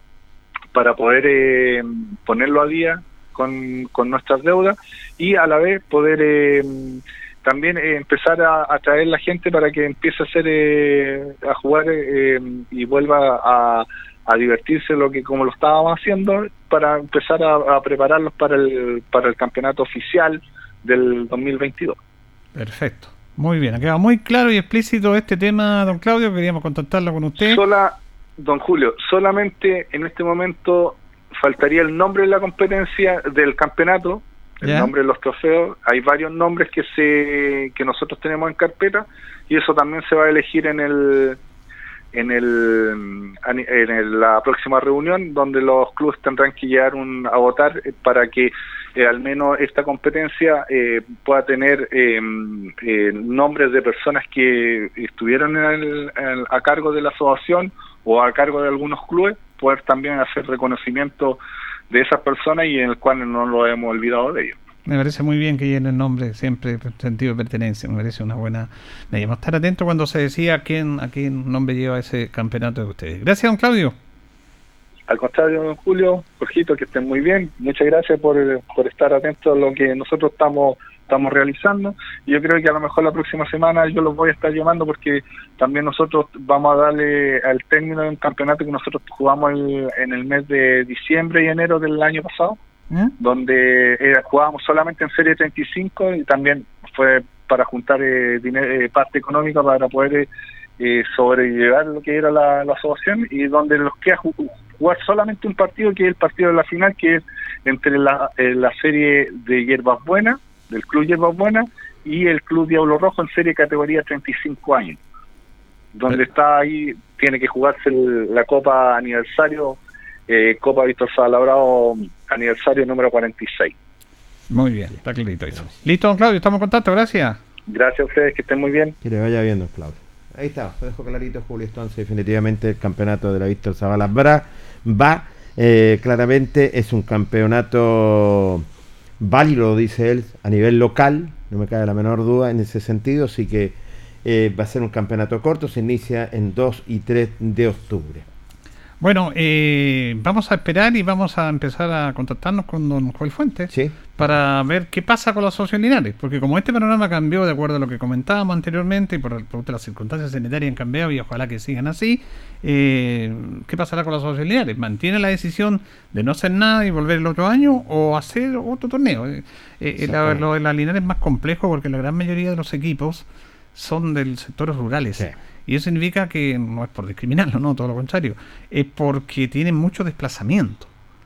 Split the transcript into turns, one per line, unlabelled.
para poder eh, ponerlo a día con, con, nuestras deudas y a la vez poder eh, también empezar a atraer la gente para que empiece a hacer a jugar y vuelva a, a, divertirse lo que como lo estábamos haciendo para empezar a, a prepararlos para el para el campeonato oficial del 2022
perfecto muy bien, ha quedado muy claro y explícito este tema, don Claudio. Queríamos contactarlo con usted.
Sola, don Julio, solamente en este momento faltaría el nombre de la competencia del campeonato, el nombre de los trofeos. Hay varios nombres que se que nosotros tenemos en carpeta y eso también se va a elegir en el en el en la próxima reunión donde los clubes tendrán que llegar un, a votar para que eh, al menos esta competencia eh, pueda tener em, eh, nombres de personas que estuvieron a cargo de la asociación o a cargo de algunos clubes, poder también hacer reconocimiento de esas personas y en el cual no lo hemos olvidado de ellos.
Me parece muy bien que llene el nombre siempre sentido de pertenencia, me parece una buena medida. Estar atento cuando se decía a quién, a quién nombre lleva ese campeonato de ustedes. Gracias, don Claudio.
Al contrario, don Julio, Jorgito, que estén muy bien. Muchas gracias por, por estar atentos a lo que nosotros estamos estamos realizando. Y yo creo que a lo mejor la próxima semana yo los voy a estar llamando porque también nosotros vamos a darle al término de un campeonato que nosotros jugamos en el mes de diciembre y enero del año pasado, ¿Eh? donde eh, jugábamos solamente en Serie 35 y también fue para juntar eh, dinero, parte económica para poder sobrellevar lo que era la, asociación y donde los que jugar solamente un partido que es el partido de la final, que es entre la, eh, la serie de Hierbas Buenas, del Club Hierbas Buenas, y el Club Diablo Rojo en serie categoría 35 años, donde está ahí, tiene que jugarse la Copa Aniversario, eh, Copa Víctor Salabrado Aniversario número 46.
Muy bien, está clarito eso. Listo, don Claudio, estamos en contacto, gracias.
Gracias a ustedes, que estén muy bien.
Que le vaya bien, don Claudio. Ahí está, lo dejo clarito Julio Entonces, definitivamente el campeonato de la Víctor Zavala Bra va. Eh, claramente es un campeonato válido, dice él, a nivel local, no me cabe la menor duda en ese sentido, así que eh, va a ser un campeonato corto, se inicia en 2 y 3 de octubre.
Bueno, eh, vamos a esperar y vamos a empezar a contactarnos con don Joel Fuentes para ver qué pasa con los socios Linares, porque como este panorama cambió de acuerdo a lo que comentábamos anteriormente y por, por las circunstancias sanitarias han cambiado y ojalá que sigan así, eh, ¿qué pasará con los socios Linares? ¿Mantiene la decisión de no hacer nada y volver el otro año o hacer otro torneo? Eh, eh lo de la Linares es más complejo porque la gran mayoría de los equipos son del sectores rurales. Y eso significa que no es por discriminarlo, no, todo lo contrario, es porque tienen mucho desplazamiento.